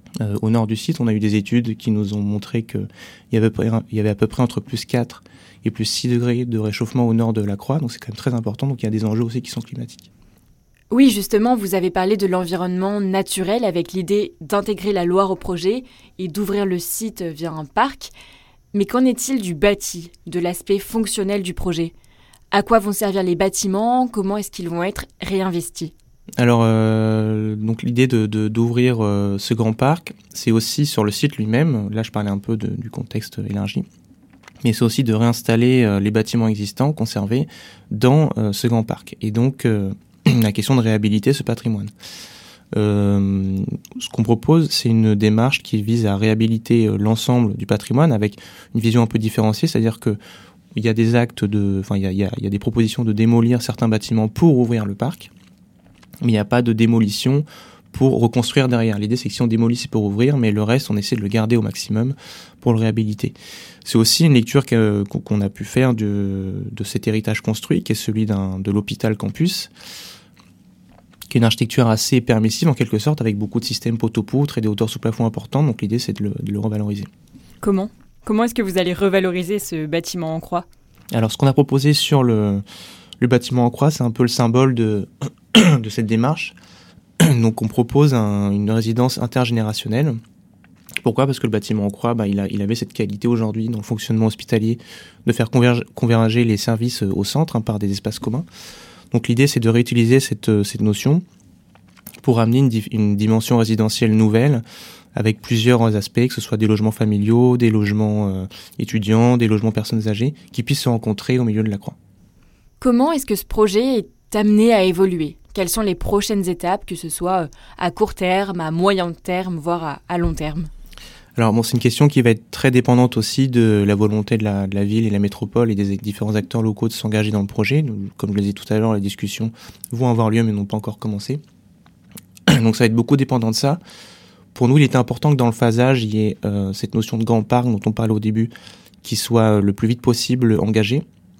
euh, au nord du site. On a eu des études qui nous ont montré qu'il y avait à peu près entre plus 4 et plus 6 degrés de réchauffement au nord de la croix, donc c'est quand même très important, donc il y a des enjeux aussi qui sont climatiques. Oui, justement, vous avez parlé de l'environnement naturel avec l'idée d'intégrer la Loire au projet et d'ouvrir le site via un parc. Mais qu'en est-il du bâti, de l'aspect fonctionnel du projet? À quoi vont servir les bâtiments? Comment est-ce qu'ils vont être réinvestis? Alors, euh, donc l'idée de, d'ouvrir euh, ce grand parc, c'est aussi sur le site lui-même. Là, je parlais un peu de, du contexte élargi, mais c'est aussi de réinstaller euh, les bâtiments existants conservés dans ce grand parc. Et donc, la question de réhabiliter ce patrimoine. Euh, ce qu'on propose, c'est une démarche qui vise à réhabiliter euh, l'ensemble du patrimoine avec une vision un peu différenciée, c'est-à-dire que il y a des actes de, enfin, il y a, y a des propositions de démolir certains bâtiments pour ouvrir le parc, mais il n'y a pas de démolition pour reconstruire derrière. L'idée, c'est que si on démolit, c'est pour ouvrir, mais le reste, on essaie de le garder au maximum pour le réhabiliter. C'est aussi une lecture qu'on a pu faire de, de, cet héritage construit, qui est celui de l'hôpital campus, qui est une architecture assez permissive en quelque sorte, avec beaucoup de systèmes poteau-poutre et des hauteurs sous plafond importantes. Donc l'idée, c'est de le, de le revaloriser. Comment? Comment est-ce que vous allez revaloriser ce bâtiment en croix? Alors, ce qu'on a proposé sur le, le bâtiment en croix, c'est un peu le symbole de, de cette démarche. Donc, on propose un, une résidence intergénérationnelle. Pourquoi? Parce que le bâtiment en croix, bah, il, a, il avait cette qualité aujourd'hui dans le fonctionnement hospitalier de faire converger, converger les services au centre hein, par des espaces communs. Donc l'idée, c'est de réutiliser cette, cette notion pour amener une, dimension résidentielle nouvelle avec plusieurs aspects, que ce soit des logements familiaux, des logements euh, étudiants, des logements personnes âgées, qui puissent se rencontrer au milieu de la croix. Comment est-ce que ce projet est amené à évoluer? Quelles sont les prochaines étapes, que ce soit euh, à court terme, à moyen terme, voire à long terme? Alors c'est une question qui va être très dépendante aussi de la volonté de la, de ville et la métropole et des différents acteurs locaux de s'engager dans le projet. Comme je l'ai dit tout à l'heure, les discussions vont avoir lieu mais n'ont pas encore commencé. Donc ça va être beaucoup dépendant de ça. Pour nous, il était important que dans le phasage, il y ait euh, cette notion de grand parc dont on parlait au début, qui soit le plus vite possible engagé,